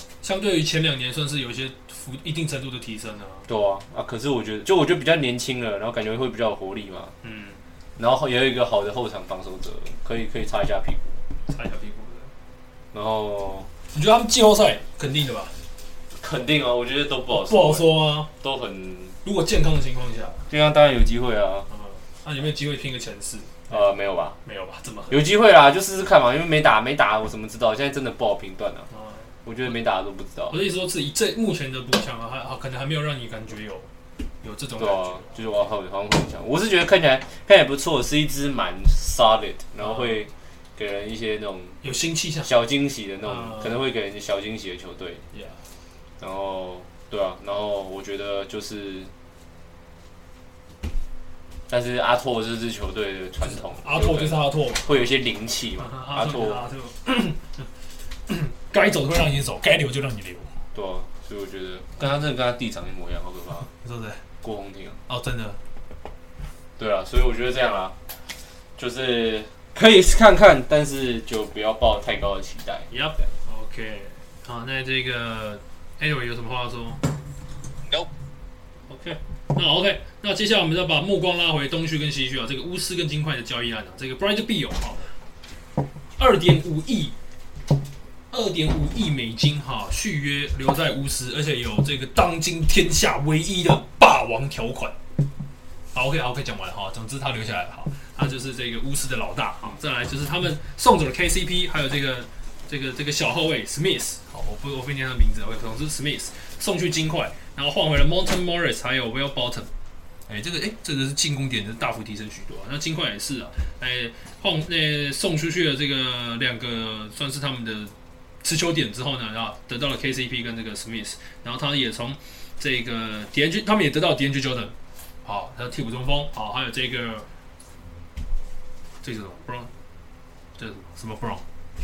相对于前两年算是有一些幅一定程度的提升了、啊。对啊啊，可是我觉得就我觉得比较年轻了，然后感觉会比较有活力嘛，嗯，然后也有一个好的后场防守者，可以可以擦一下屁股。擦一下屁股的。然后你觉得他们季后赛肯定的吧？肯定啊，我觉得都不好不好，说啊。都很如果健康的情况下，对啊，当然有机会啊，啊、那有没有机会拼个前四？呃，没有吧？没有吧？这么狠有机会啦，就试试看嘛，因为没打没打，我怎么知道？现在真的不好评断啊，啊！我觉得没打都不知道我。的意思说，自己这目前的补强啊，还还可能还没有让你感觉有有这种对感啊觉。，就是往后往后想，我是觉得看起来看起来不错，是一支蛮 solid，然后会给人一些那种有新气象。小惊喜的那嗯种，可能会给人小惊喜的球队。 Yeah. 然后对啊，然后我觉得就是，但是阿拓这支球队的传统，阿拓就是阿拓嘛，会有一些灵气嘛，阿拓就是 拓阿拓， 该走的会让你走，该留就让你留，对啊，所以我觉得跟他真的跟他弟长一模一样，好可怕，是不是？郭宏庭啊。哦，真的，对啊，所以我觉得这样啦，就是可以看看，但是就不要抱太高的期待。 Yep. OK，好，那这个 Edward 有什么话要说吗 Nope OK，那 OK，那接下来我们再把目光拉回东区跟西区啊，这个巫师跟金块的交易案啊，这个 Brian 就必有哈，二点五亿。二点五亿美金哈，续约留在巫师，而且有这个当今天下唯一的霸王条款。好，OK，好，OK，讲完了哈。总之他留下来了哈，他就是这个巫师的老大哈。再来就是他们送走了 KCP，还有这个这个这个小后卫 Smith，好，我不我不念他的名字，我总之 Smith 送去金块，然后换回了 Monton Morris 还有 Will Bottom。哎、这个哎、这个是进攻点，就是大幅提升许多、啊。那金块也是啊，哎、换呃送出去的这个两个算是他们的持球点之后呢，啊得到了 KCP 跟这个 Smith，然后他也从这个 d n g 他们也得到 d n g Jordan，好，还有替补中锋，好，还有这个这个什么 Brown，这个什么什么 Brown。